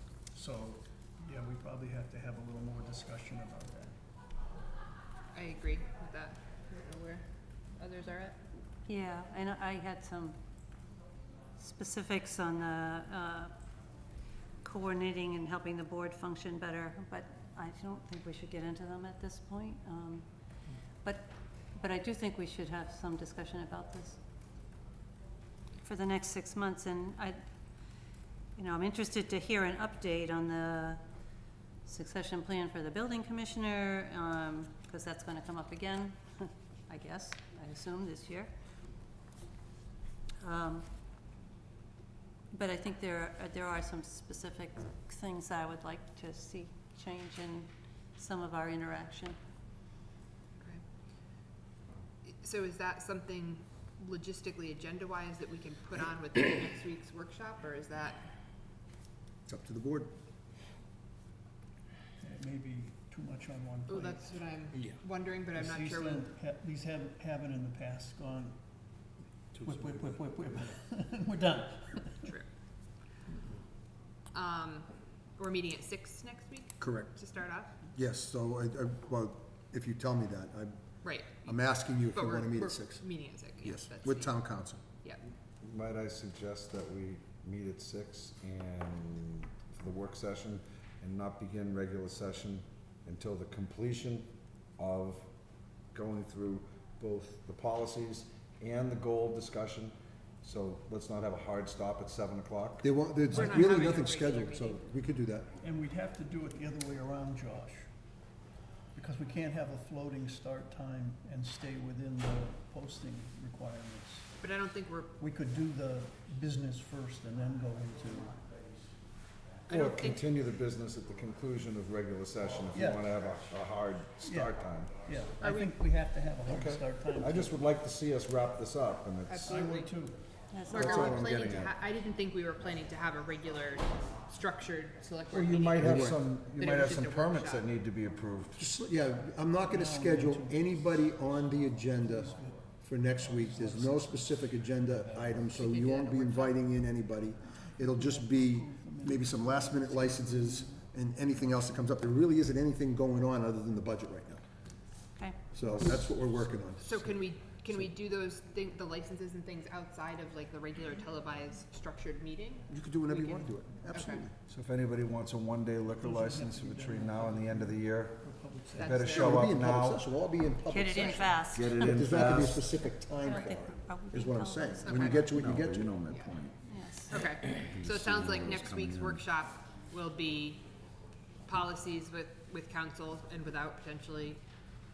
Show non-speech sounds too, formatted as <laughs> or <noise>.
So, yeah, we probably have to have a little more discussion about that. I agree with that. I don't know where others are at. Yeah, and I had some specifics on the uh, coordinating and helping the board function better, but I don't think we should get into them at this point. Um, But, but I do think we should have some discussion about this for the next six months, and I, you know, I'm interested to hear an update on the succession plan for the building commissioner, because that's going to come up again, <laughs> I guess, I assume, this year. Um, But I think there, are- there are some specific things I would like to see change in some of our interaction. Okay. So is that something logistically agenda-wise that we can put on <coughs> with next week's workshop, or is that? It's up to the board. It may be too much on one Oh, plate. that's what I'm Yeah. wondering, but I'm Because not these sure. we- don't ha- These haven't, haven't in the past gone, whip, whip, whip, whip, whip, <laughs> we're done. True. Um, we're meeting at six next week Correct. to start off? Yes, so I, I, well, if you tell me that, I'm, Right. I'm asking you if But you we're- want to meet we're at six. Meeting at six, yes. Yes, that's with the- town council. Yep, Might I suggest that we meet at six and, for the work session, and not begin regular session until the completion of going through both the policies and the goal discussion, so let's not have a hard stop at seven o'clock. There wa, there's We're not really having a nothing regular scheduled, so meeting. we could do that. And we'd have to do it the other way around, Josh. Because we can't have a floating start time and stay within the posting requirements. but I don't think we're, We could do the business first and then go into, I Or don't think, continue the business at the conclusion of regular session if you Yeah. wanna have a, a hard start time. yeah, I Are we- think we have to have a hard Okay. start time. I just would like to see us wrap this up, and it's, I would too. That's Mark, That's are all we I'm planning getting to at. ha- I didn't think we were planning to have a regular structured select or board you meeting. might have some, But you it might was have just some a permits workshop. that need to be approved. Just, yeah, I'm not gonna schedule anybody on the agenda for next week. There's no specific agenda item, so you won't be inviting in anybody. It'll just be maybe some last minute licenses and anything else that comes up. There really isn't anything going on other than the budget right now. Okay, So that's what we're working on. So can we, can we do those thing, the licenses and things outside of like the regular televised structured meeting? You could do whenever you We want to can- do it, absolutely. So if anybody wants a one-day liquor license between now and the end of the year, That's better the- show It'll up be in public now, session, we'll all be in get public it in session. fast. get it But in There's not gonna be a fast. specific I time don't for think it, we're probably. is what I'm in saying. public. When you Okay. get to it, you get to it. my point. Yes. <clears throat> Okay, so it sounds like next week's workshop will be policies with, with council and without potentially